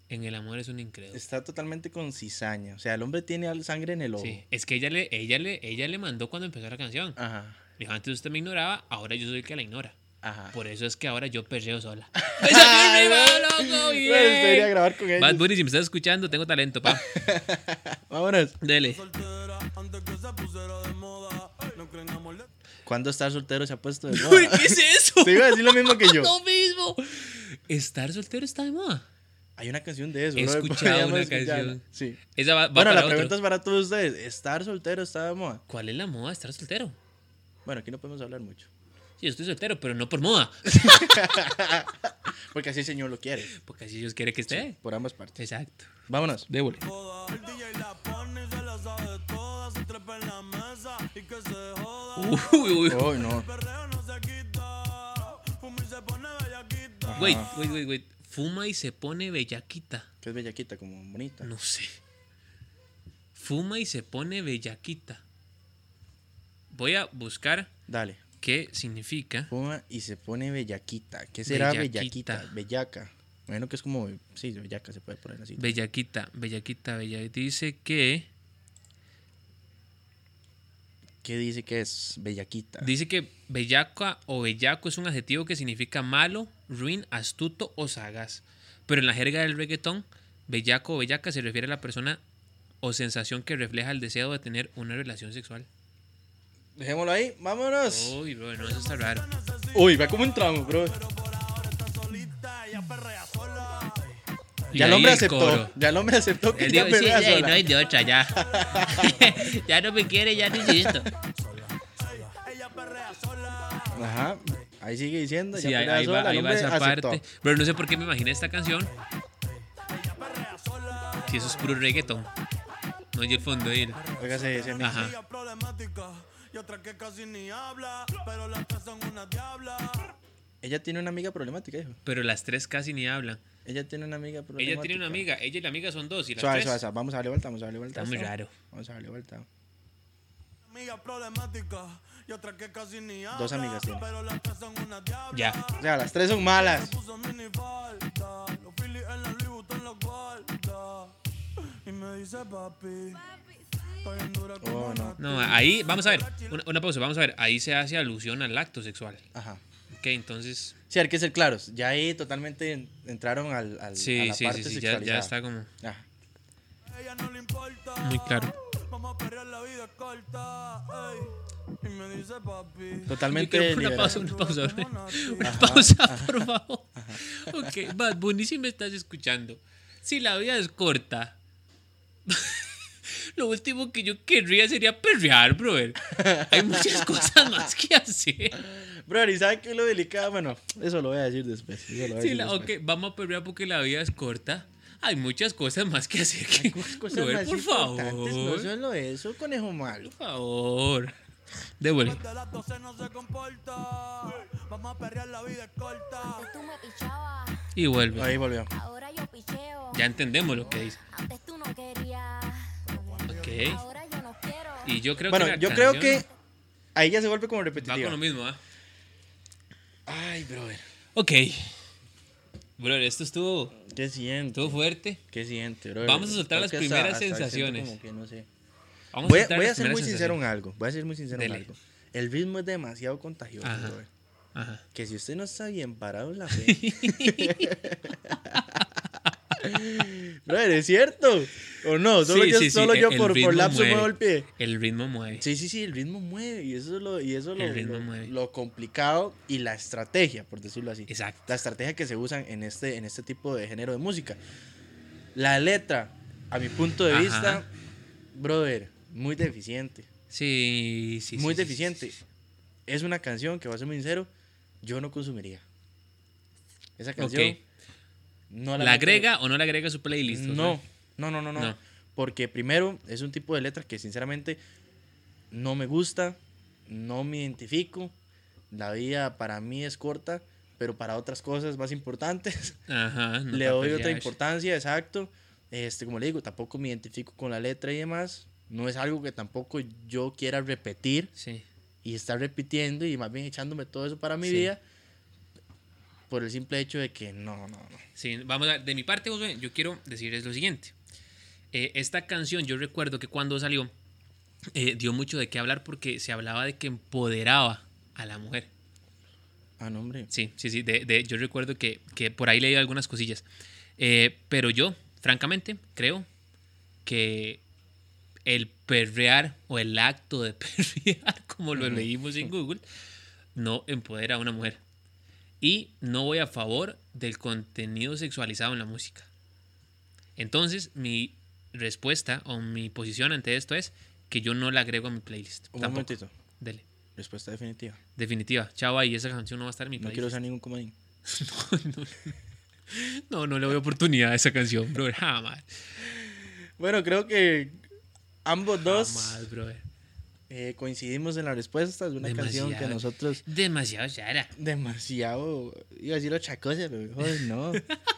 En el amor es un incrédulo. está totalmente con cizaña. O sea, el hombre tiene al- sangre en el ojo. Sí, es que ella le, ella le, ella le mandó cuando empezó la canción. Ajá, Le Dijo, antes usted me ignoraba, ahora yo soy el que la ignora. ajá. Por eso es que ahora yo perreo sola. ¡Me salió el Ay, rima, loco! Bueno, bien. debería grabar con Bad ellos. Bunny, si me estás escuchando, tengo talento, pa. Vámonos. Dele. soltera antes que se pusiera de moda. No creen amor de- ¿Cuándo estar soltero se ha puesto de Uy, moda? ¿Qué es eso? Te iba a decir lo mismo que yo. Lo mismo. Estar soltero está de moda. Hay una canción de eso. He bro, escuchado podríamos una escucharla. canción. Sí. Esa va, va Bueno, para la otro. pregunta es para todos ustedes. ¿Estar soltero está de moda? ¿Cuál es la moda de estar soltero? Bueno, aquí no podemos hablar mucho. Sí, yo estoy soltero, pero no por moda. Porque así el Señor lo quiere. Porque así Dios quiere que esté. Por ambas partes. Exacto. Vámonos. Débole. toda. El DJ la pone y se la sabe toda. Se trepa en la mesa y que se joda. Uy, uy, uy. Oh, no. Perreo no se quita. Fuma y se pone bellaquita. Wait, wait, wait, wait. Fuma y se pone bellaquita. Que es bellaquita, como bonita. No sé. Fuma y se pone bellaquita. Voy a buscar Dale. qué significa. Fuma y se pone bellaquita. ¿Qué será Bellaquita. bellaquita? Bellaca. Bueno, que es como. Sí, bellaca se puede poner así. Bellaquita, bellaquita, bellaquita. Dice que. ¿Qué dice que es bellaquita? Dice que bellaca o bellaco es un adjetivo que significa malo, ruin, astuto o sagaz. Pero en la jerga del reggaetón, bellaco o bellaca se refiere a la persona o sensación que refleja el deseo de tener una relación sexual. Dejémoslo ahí. Vámonos. Uy, bro, no, eso está raro. Oh. Uy, va como entramos, bro. Solita, ella perrea sola. Y Ya el ahí hombre el aceptó. coro. Ya el hombre aceptó que Él ya dijo, me sí, vea ya, sola. no hay de otra, ya. ya no me quiere, ya no insisto. Ella perrea sola. Ajá. Ahí sigue diciendo. Sí, ya ahí, pelea ahí va, sola, el ahí va hombre esa aceptó. parte. Pero no sé por qué me imaginé esta canción. Si eso es puro reggaetón. No oye el fondo ahí. Oiga, se- se me- Ajá. Ella problemática. Y otra que casi ni habla. Pero las tres son una diabla. Ella tiene una amiga problemática, hijo. Pero las tres casi ni hablan. Ella tiene una amiga problemática. Ella tiene una amiga, ella y la amiga son dos y las Suave, tres. suave, suave. Vamos a darle vuelta, vamos a darle vuelta. Está muy ¿sabes? raro. Vamos a darle vuelta. Amiga problemática y otra que casi ni habla. Dos amigas tiene. Pero las tres son una diabla. Ya. O sea, las tres son malas. Puso mini falta, los Phillies en la Louis Vuitton los guarda. Y me dice papi, está bien dura como Oh, no. una No, eh. ahí, vamos a ver, una, una pausa, vamos a ver. Ahí se hace alusión al acto sexual. Ajá. Ok, entonces. Sí, hay que ser claros. Ya ahí totalmente en- entraron al, al a Sí, la sí, parte sí, sí, ya, ya sexualizada. está como. Ajá. A ella no le importa. Muy claro. Vamos a perrear la vida es corta. ey. Y me dice papi. Yo Totalmente. quiero una liberal. pausa, una pausa. Una Ajá. pausa, por favor. Ok, Bad Bunny, si me estás escuchando, si la vida es corta, lo último que yo querría sería perrear, brother. Hay muchas cosas más que hacer. Bro, ¿y sabes qué es lo delicado? Bueno, eso lo voy a decir después. eso lo voy a Sí, decir la- ok, después. vamos a perrear porque la vida es corta. Hay muchas cosas más que hacer que. Cosas brother, más por importantes, No favor. solo eso, conejo malo. Por favor. Devuelve. Después de las 12 no se comporta. Vamos a perrear la vida es corta. Antes tú me pichabas, Y vuelve. Ahí volvió. ahora yo picheo. Ya entendemos lo que dice. Antes tú no querías, Ok. ahora yo no quiero. Y yo creo que. Bueno, la yo creo canción que ahí ya se vuelve como Va con lo repetitiva. mismo, ¿ah? Ay, brother. Ok. Brother, esto estuvo, ¿Qué siente? estuvo fuerte. ¿Qué siente, brother? Vamos a soltar las Creo que primeras siento sensaciones. como que no sé. Vamos Voy, soltar voy a las ser muy primeras sincero en algo. Voy a ser muy sincero en Dele. algo. El ritmo es demasiado contagioso, Ajá. brother. sensaciones. Ajá. Que si usted no está bien parado en la fe. brother, ¿es cierto? ¿O no? Solo Sí, yo, sí, sí, solo yo el por, ritmo por lapso mueve. muevo el pie. El ritmo mueve. Sí, sí, sí, el ritmo mueve y eso es lo, y eso es lo, El ritmo lo- mueve. lo complicado y la estrategia, por decirlo así. Exacto. La estrategia que se usan en este, en este tipo de género de música. La letra, a mi punto de Ajá. vista, brother, muy deficiente. Sí, sí. sí, muy sí, deficiente. sí, sí, sí. Es una canción que, va a ser muy sincero, yo no consumiría. Esa Ok. canción no la, ¿La meto- agrega o no la agrega a su playlist? O no, sea, no, no, no, no, No. Porque primero es un tipo de letra que sinceramente no me gusta, no me identifico. La vida para mí es corta, pero para otras cosas más importantes Ajá. no le te doy otra apoyas. importancia, exacto. Este, como le digo, tampoco me identifico con la letra y demás. No es algo que tampoco yo quiera repetir Sí. y estar repitiendo y más bien echándome todo eso para mi Sí. vida por el simple hecho de que no, no, no. Sí, vamos a ver. De mi parte, Josué, yo quiero decirles lo siguiente. Eh, esta canción, yo recuerdo que cuando salió, eh, dio mucho de qué hablar porque se hablaba de que empoderaba a la mujer. Ah, no, hombre. Sí, sí, sí. De, de- yo recuerdo que, que por ahí leí algunas cosillas. Eh, pero yo, francamente, creo que el perrear o el acto de perrear, como lo leímos en Google, no empodera a una mujer. Y no voy a favor del contenido sexualizado en la música. Entonces, mi respuesta o mi posición ante esto es que yo no la agrego a mi playlist. Un Tampoco. momentito. Dele. Respuesta definitiva. Definitiva. Chava, y esa canción no va a estar en mi No playlist. quiero usar ningún comodín. No, no le doy oportunidad a esa canción, brother. Jamás. Bueno, creo que ambos dos Jamás, brother. eh, coincidimos en la respuesta. Es una canción que Demasiado. nosotros Demasiado Sara. demasiado, iba a decir otra cosa, pero joder, no.